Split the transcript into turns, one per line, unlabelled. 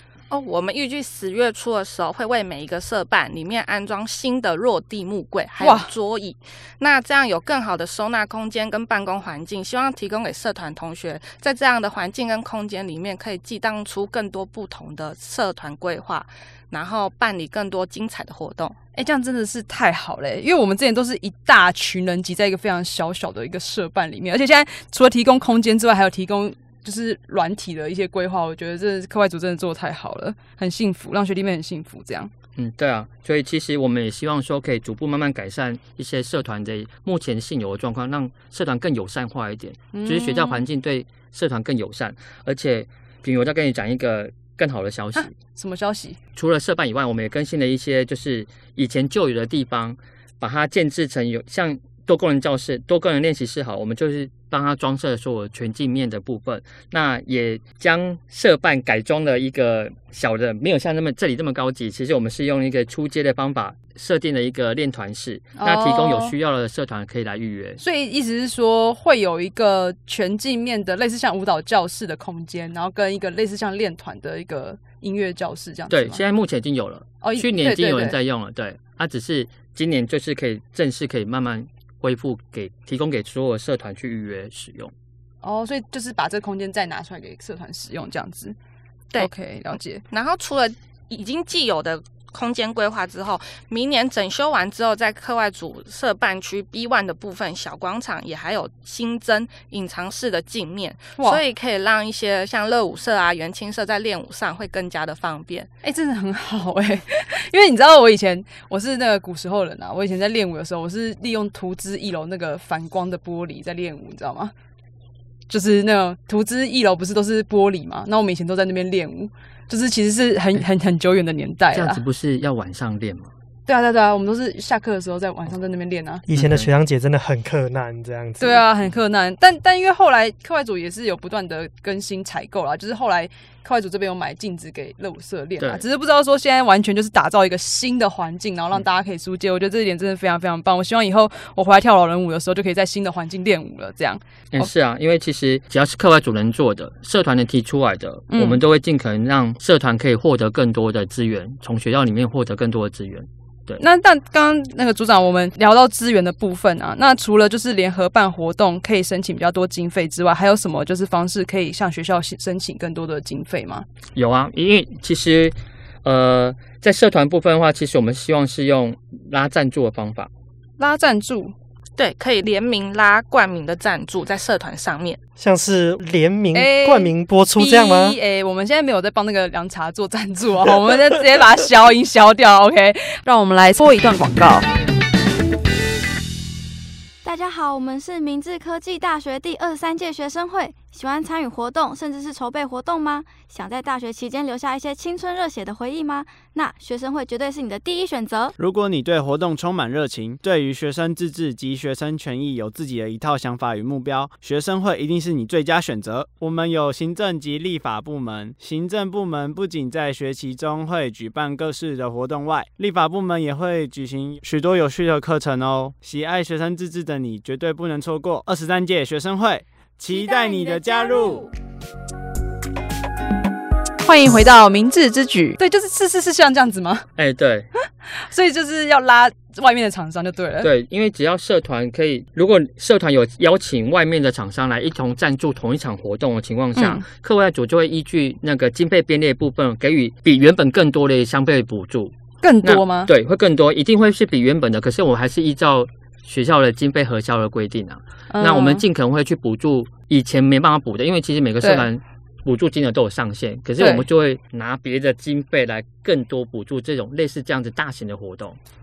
哦，我们预计十月初的时候会为每一个社办里面安装新的落地木柜，还有桌椅。那这样有更好的收纳空间跟办公环境，希望提供给社团同学，在这样的环境跟空间里面，可以激荡出更多不同的社团规划，然后办理更多精彩的活动。
哎，这样真的是太好了，因为我们之前都是一大群人挤在一个非常小小的一个社办里面，而且现在除了提供空间之外，还有提供。就是软体的一些规划，我觉得这课外组真的做得太好了，很幸福，让学弟妹很幸福。这样，
嗯，对啊，所以其实我们也希望说，可以逐步慢慢改善一些社团的目前现有的状况，让社团更友善化一点，就是学校环境对社团更友善。而且，比如我再跟你讲一个更好的消息，
什么消息？
除了社办以外，我们也更新了一些，就是以前旧有的地方，把它建制成有像。多功能教室、多功能练习室，好，我们就是帮他装设所有全镜面的部分。那也将社办改装了一个小的，没有像那么这里这么高级。其实我们是用一个出街的方法设定了一个练团室，那提供有需要的社团可以来预约。
所以意思是说，会有一个全镜面的类似像舞蹈教室的空间，然后跟一个类似像练团的一个音乐教室这样子。
对，现在目前已经有了，哦，去年已经有人在用了。对，它只是今年就是可以正式可以慢慢。恢复给提供给所有社团去预约使用
哦，所以就是把这个空间再拿出来给社团使用这样子。
对
，OK，了解。
然后除了已经既有的。空间规划之后，明年整修完之后，在课外组社办区 B one 的部分小广场也还有新增隐藏式的镜面，所以可以让一些像乐舞社啊、元青社在练舞上会更加的方便。
哎、欸，真的很好哎、欸，因为你知道我以前我是那个古时候人啊，我以前在练舞的时候，我是利用图资一楼那个反光的玻璃在练舞，你知道吗？就是那种图资一楼不是都是玻璃嘛？那我们以前都在那边练舞。就是其实是很很很久远的年代了，
这样子不是要晚上练吗？
对啊，对啊，对啊，我们都是下课的时候在晚上在那边练啊。
以前的学长姐真的很克难，这样子。
对啊，很克难。但但因为后来课外组也是有不断的更新采购啦，就是后来课外组这边有买镜子给热舞社练嘛，只是不知道说现在完全就是打造一个新的环境，然后让大家可以出街。嗯、我觉得这一点真的非常非常棒。我希望以后我回来跳老人舞的时候，就可以在新的环境练舞了。这样。
嗯，是啊，因为其实只要是课外组能做的，社团能提出来的，嗯、我们都会尽可能让社团可以获得更多的资源，从学校里面获得更多的资源。
那但刚刚那个组长，我们聊到资源的部分啊，那除了就是联合办活动可以申请比较多经费之外，还有什么就是方式可以向学校申请更多的经费吗？
有啊，因为其实呃，在社团部分的话，其实我们希望是用拉赞助的方法，
拉赞助。
对，可以联名拉冠名的赞助在社团上面，
像是联名冠名播出这样吗？
哎、欸，我们现在没有在帮那个凉茶做赞助啊，我们就直接把它消音消掉。OK，让我们来播一段广告。
大家好，我们是明治科技大学第二十三届学生会。喜欢参与活动，甚至是筹备活动吗？想在大学期间留下一些青春热血的回忆吗？那学生会绝对是你的第一选择。
如果你对活动充满热情，对于学生自治及学生权益有自己的一套想法与目标，学生会一定是你最佳选择。我们有行政及立法部门，行政部门不仅在学期中会举办各式的活动外，立法部门也会举行许多有趣的课程哦。喜爱学生自治的你，绝对不能错过二十三届学生会。期待你的加入。
欢迎回到明智之举。对，就是是是是像这样子吗？
哎、欸，对。
所以就是要拉外面的厂商就对了。
对，因为只要社团可以，如果社团有邀请外面的厂商来一同赞助同一场活动的情况下，嗯、课外组就会依据那个经费编列部分给予比原本更多的相对补助。
更多吗？
对，会更多，一定会是比原本的。可是我还是依照。学校的经费核销的规定啊，嗯、那我们尽可能会去补助以前没办法补的，因为其实每个社团补助金额都有上限，可是我们就会拿别的经费来更多补助这种类似这样子大型的活动。